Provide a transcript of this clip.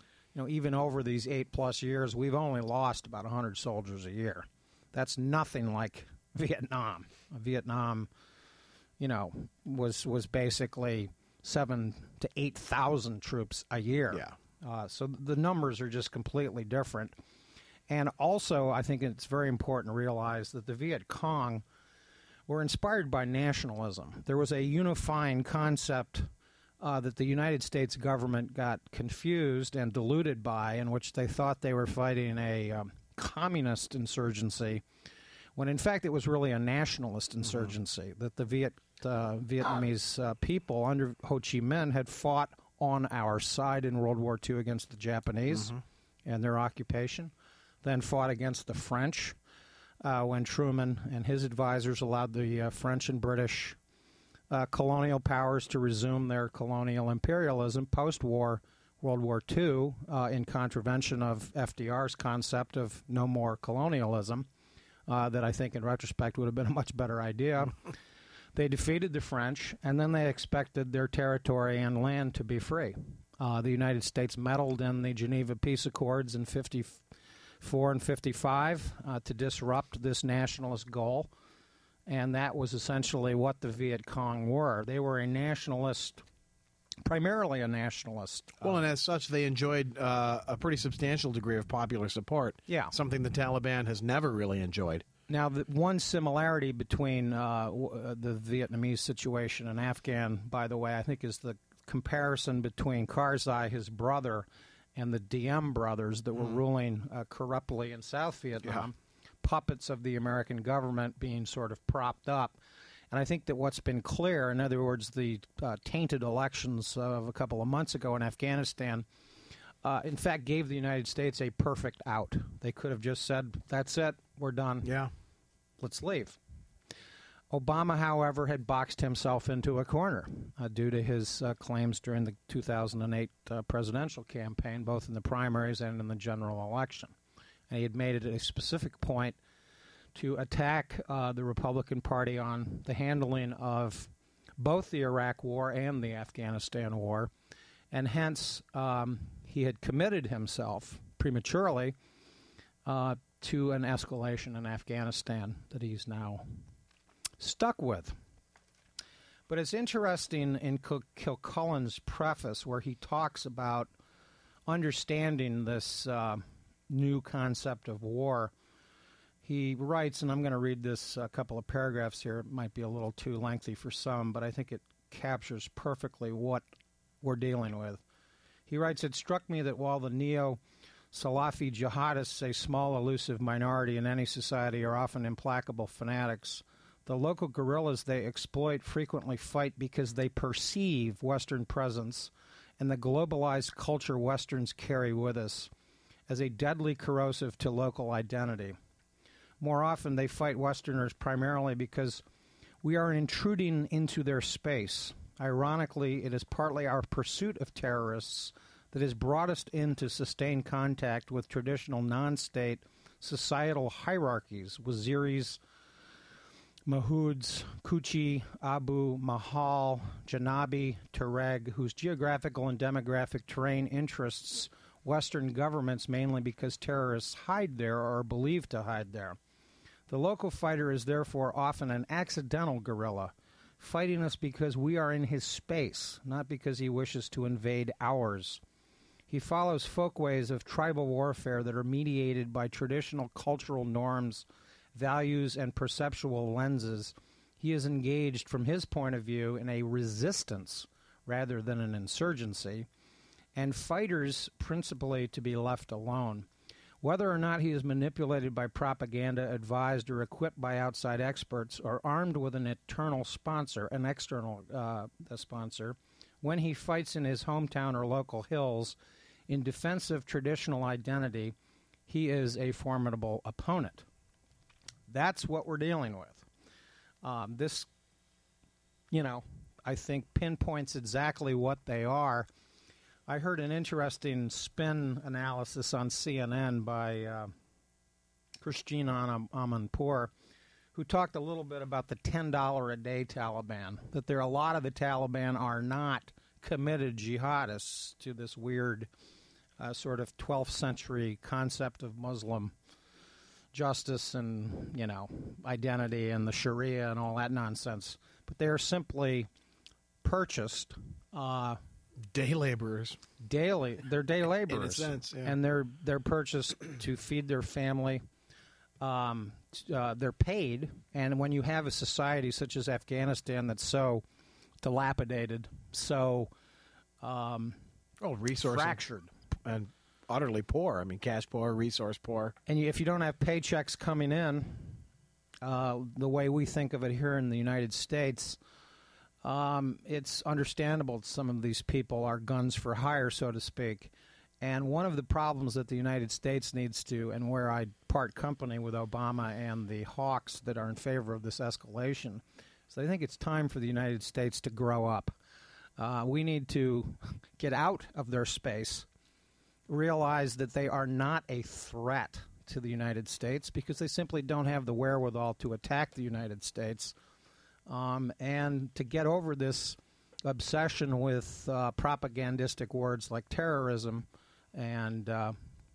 you know even over these eight plus years, we've only lost about hundred soldiers a year. That's nothing like Vietnam. Vietnam you know, was was basically seven to eight thousand troops a year. Yeah. Uh, so the numbers are just completely different. And also, I think it's very important to realize that the Viet Cong were inspired by nationalism. There was a unifying concept uh, that the United States government got confused and deluded by, in which they thought they were fighting a um, communist insurgency, when in fact it was really a nationalist insurgency. That the Viet uh, Vietnamese uh, people under Ho Chi Minh had fought on our side in World War II against the Japanese and their occupation, then fought against the French uh, when Truman and his advisors allowed the uh, French and British uh, colonial powers to resume their colonial imperialism post war World War II uh, in contravention of FDR's concept of no more colonialism, uh, that I think in retrospect would have been a much better idea. they defeated the French, and then they expected their territory and land to be free. Uh, the United States meddled in the Geneva Peace Accords in 54 and 55 uh, to disrupt this nationalist goal and that was essentially what the Viet Cong were. They were a nationalist, primarily a nationalist. Well, and as such, they enjoyed uh, a pretty substantial degree of popular support. Yeah. something the Taliban has never really enjoyed. Now, the one similarity between uh, w- uh, the Vietnamese situation and Afghan, by the way, I think is the comparison between Karzai, his brother, and the Diem brothers that were Mm. ruling uh, corruptly in South Vietnam, puppets of the American government being sort of propped up. And I think that what's been clear, in other words, the uh, tainted elections of a couple of months ago in Afghanistan, uh, in fact, gave the United States a perfect out. They could have just said, "That's it, we're done. Yeah, let's leave." Obama, however, had boxed himself into a corner uh, due to his uh, claims during the 2008 uh, presidential campaign, both in the primaries and in the general election. And he had made it a specific point to attack uh, the Republican Party on the handling of both the Iraq War and the Afghanistan War, and hence um, he had committed himself prematurely uh, to an escalation in Afghanistan that he's now stuck with. But it's interesting in Kilcullen's preface where he talks about understanding this uh, new concept of war. He writes, and I'm going to read this a couple of paragraphs here. It might be a little too lengthy for some, but I think it captures perfectly what we're dealing with. He writes, It struck me that while the neo Salafi jihadists, a small elusive minority in any society, are often implacable fanatics, the local guerrillas they exploit frequently fight because they perceive Western presence and the globalized culture Westerns carry with us as a deadly corrosive to local identity. More often, they fight Westerners primarily because we are intruding into their space. Ironically, it is partly our pursuit of terrorists that brought us into sustained contact with traditional non state societal hierarchies, Waziris, Mahsuds, Kuchi, Abu, Mahal, Janabi, Tuareg, whose geographical and demographic terrain interests Western governments mainly because terrorists hide there or are believed to hide there. The local fighter is therefore often an accidental guerrilla, fighting us because we are in his space, not because he wishes to invade ours. He follows folkways of tribal warfare that are mediated by traditional cultural norms, values, and perceptual lenses. He is engaged, from his point of view, in a resistance rather than an insurgency. and fighters principally to be left alone. Whether or not he is manipulated by propaganda, advised, or equipped by outside experts, or armed with an eternal sponsor, an external uh, sponsor, when he fights in his hometown or local hills in defense of traditional identity, he is a formidable opponent. That's what we're dealing with. Um, this, you know, I think pinpoints exactly what they are. I heard an interesting spin analysis on CNN by uh, Christiane Amanpour, who talked a little bit about the $10 a day Taliban, that there are a lot of the Taliban are not committed jihadists to this weird uh, sort of 12th century concept of Muslim justice and, you know, identity and the Sharia and all that nonsense. But they are simply purchased. Uh, day laborers. Daily, they're day laborers, sense, yeah. and they're they're purchased to feed their family. Um, uh, they're paid, and when you have a society such as Afghanistan that's so dilapidated, so um, oh, resource fractured, and utterly poor. I mean, cash poor, resource poor. And if you don't have paychecks coming in, uh, the way we think of it here in the United States, um, it's understandable some of these people are guns for hire, so to speak. And one of the problems that the United States needs to, and where I part company with Obama and the hawks that are in favor of this escalation, is I think it's time for the United States to grow up. Uh, we need to get out of their space, realize that they are not a threat to the United States because they simply don't have the wherewithal to attack the United States um, and to get over this obsession with uh, propagandistic words like terrorism and uh,